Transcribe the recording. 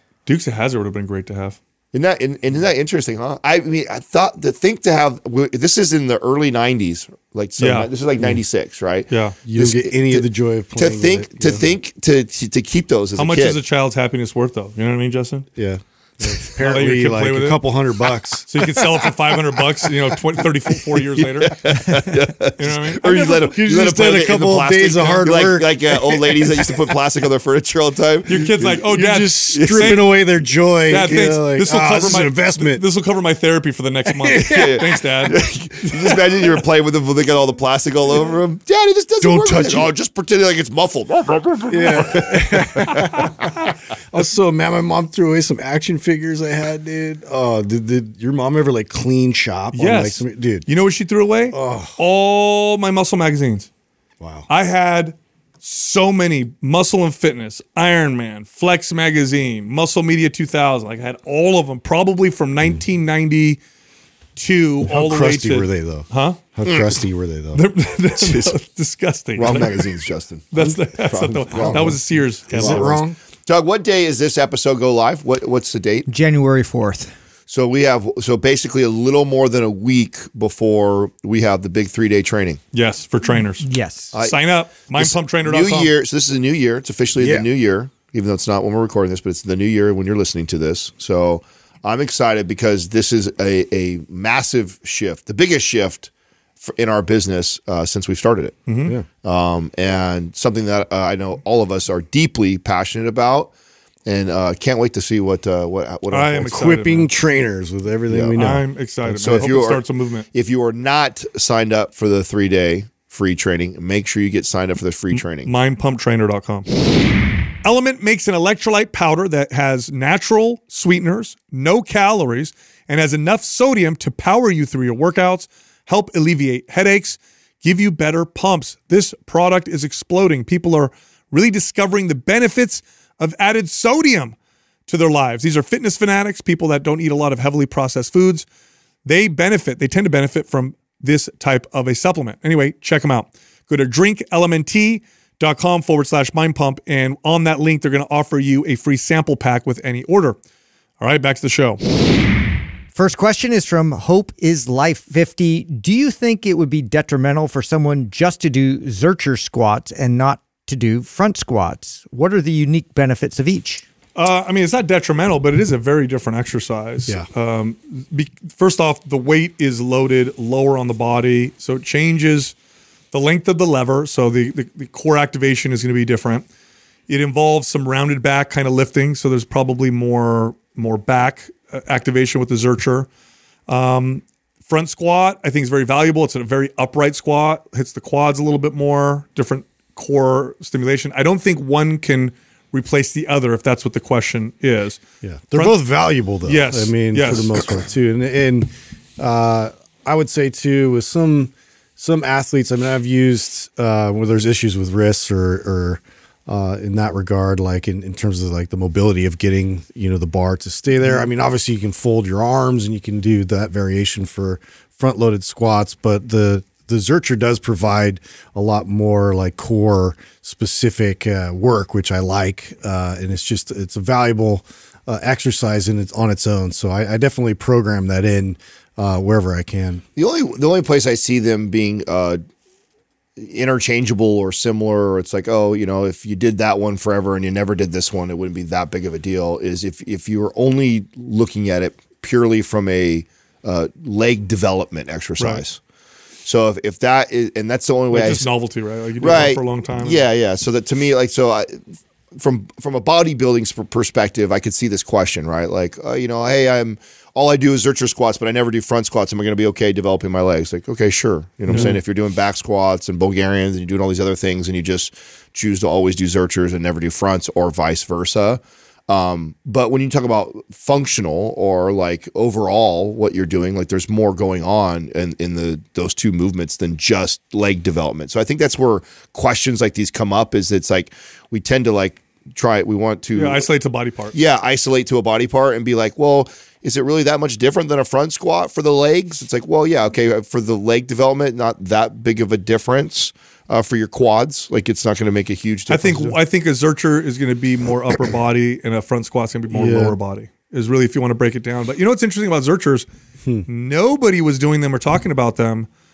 Dukes of Hazard would have been great to have. Isn't that isn't isn't that interesting, huh? I mean, I thought the think to have w- this is in the early '90s, like so Yeah. Mm. this is like '96, right? Yeah. You don't This- get any to- of the joy of To playing. with think, it, to yeah. think, to to to keep those. As How a much kid. is a child's happiness worth, though? You know what I mean, Justin? Yeah. oh, you Apparently, can play like with a it? couple hundred bucks. So you can sell it for 500 bucks, you know, 20, 34 years later. You know what I mean? Or you let them. you You let them just play did with it in a the couple plastic, days of hard like, work. like uh, old ladies that used to put plastic on their furniture all the time. Your kid's like, oh, You're dad, just thank- stripping away their joy. Dad, you know, thanks. like, this will "Ah, cover this is my an investment. This will cover my therapy for the next month. Thanks, Dad. Just imagine you were playing with them, they got all the plastic all over them. Daddy, this doesn't Don't work. touch it. Oh, just pretend like it's muffled. Also, Oh, man, my mom threw away some action figures I had, dude. Oh, did, did your mom ever like clean shop? On, like, Yes. some, dude. You know what she threw away? Oh. All my muscle magazines. Wow. I had so many Muscle and Fitness, Iron Man, Flex Magazine, Muscle Media 2000. Like I had all of them, probably from 1992 all Hmm. How the crusty way to. were they though? Huh? Mm. How crusty were they though? That's disgusting. Wrong magazines, Justin. That's, the, that's not the one. wrong that was a Sears. Is it wrong? Doug, what day is this episode go live? What What's the date? January 4th. So we have so basically a little more than a week before we have the big three day training. Yes, for trainers. Yes. Sign up. MindPumpTrainer.com. New year. So this is a new year. It's officially Yeah. the new year, even though it's not when we're recording this, but it's the new year when you're listening to this. So I'm excited because this is a, a massive shift, the biggest shift for, in our business uh, since we've started it. Mm-hmm. Um, and something that uh, I know all of us are deeply passionate about. And uh, can't wait to see what uh, what what I am unfolds. Excited, Equipping trainers with everything we know. I'm excited. So man. I if hope you it are- starts a movement. If you are not signed up for the three day free training, make sure you get signed up for the free training. mindpumptrainer.com. Element makes an electrolyte powder that has natural sweeteners, no calories, and has enough sodium to power you through your workouts, help alleviate headaches, give you better pumps. This product is exploding. People are really discovering the benefits of added sodium to their lives. These are fitness fanatics, people that don't eat a lot of heavily processed foods. They benefit, they tend to benefit from this type of a supplement. Anyway, check them out. Go to drinklmnt.com forward slash mind pump. And on that link, they're going to offer you a free sample pack with any order. All right, back to the show. First question is from Hope is Life 50. Do you think it would be detrimental for someone just to do Zercher squats and not to do front squats? What are the unique benefits of each? Uh, I mean, it's not detrimental, but it is a very different exercise. Yeah. Um, be, first off, the weight is loaded lower on the body, so it changes the length of the lever. So the, the, the core activation is going to be different. It involves some rounded back kind of lifting, so there's probably more more back uh, activation with the zercher. Um, front squat, I think, is very valuable. It's a very upright squat, hits the quads a little bit more, different core stimulation. I don't think one can replace the other if that's what the question is. Yeah, they're Front- both valuable though. Yes, I mean yes. for the most part too, and and uh, I would say too with some some athletes. I mean, I've used uh, where there's issues with wrists or or uh, in that regard, like in, in terms of like the mobility of getting you know the bar to stay Mm-hmm. there. I mean, obviously you can fold your arms and you can do that variation for front loaded squats, but the the Zercher does provide a lot more like core specific uh, work, which I like, uh, and it's just it's a valuable uh, exercise in its on its own. So I, I definitely program that in uh, wherever I can. The only the only place I see them being uh, interchangeable or similar, or it's like, oh, you know, if you did that one forever and you never did this one, it wouldn't be that big of a deal. Is if if you were only looking at it purely from a uh, leg development exercise. So if, if that is, and that's the only way It's I just see- novelty, right? Like you did that right for a long time. Yeah, yeah. So that to me, like, so I, from from a bodybuilding sp- perspective, I could see this question, right? Like, uh, you know, hey, I'm all I do is Zercher squats, but I never do front squats. Am I going to be okay developing my legs? Like, okay, sure. You know what I'm saying? If you're doing back squats and Bulgarians and you're doing all these other things, and you just choose to always do Zerchers and never do fronts, or vice versa. Um, but when you talk about functional or like overall what you're doing, like there's more going on in, in the those two movements than just leg development. So I think that's where questions like these come up is it's like we tend to like try we want to Yeah, isolate to body part. yeah, isolate to a body part and be like, well, is it really that much different than a front squat for the legs? It's like, well, yeah, okay, for the leg development, not that big of a difference uh, for your quads. Like, it's not going to make a huge I difference. think I think a zercher is going to be more upper body, and a front squat's going to be more Yeah. lower body. Is really if you want to break it down. But you know what's interesting about zerchers? Hmm. Nobody was doing them or talking about them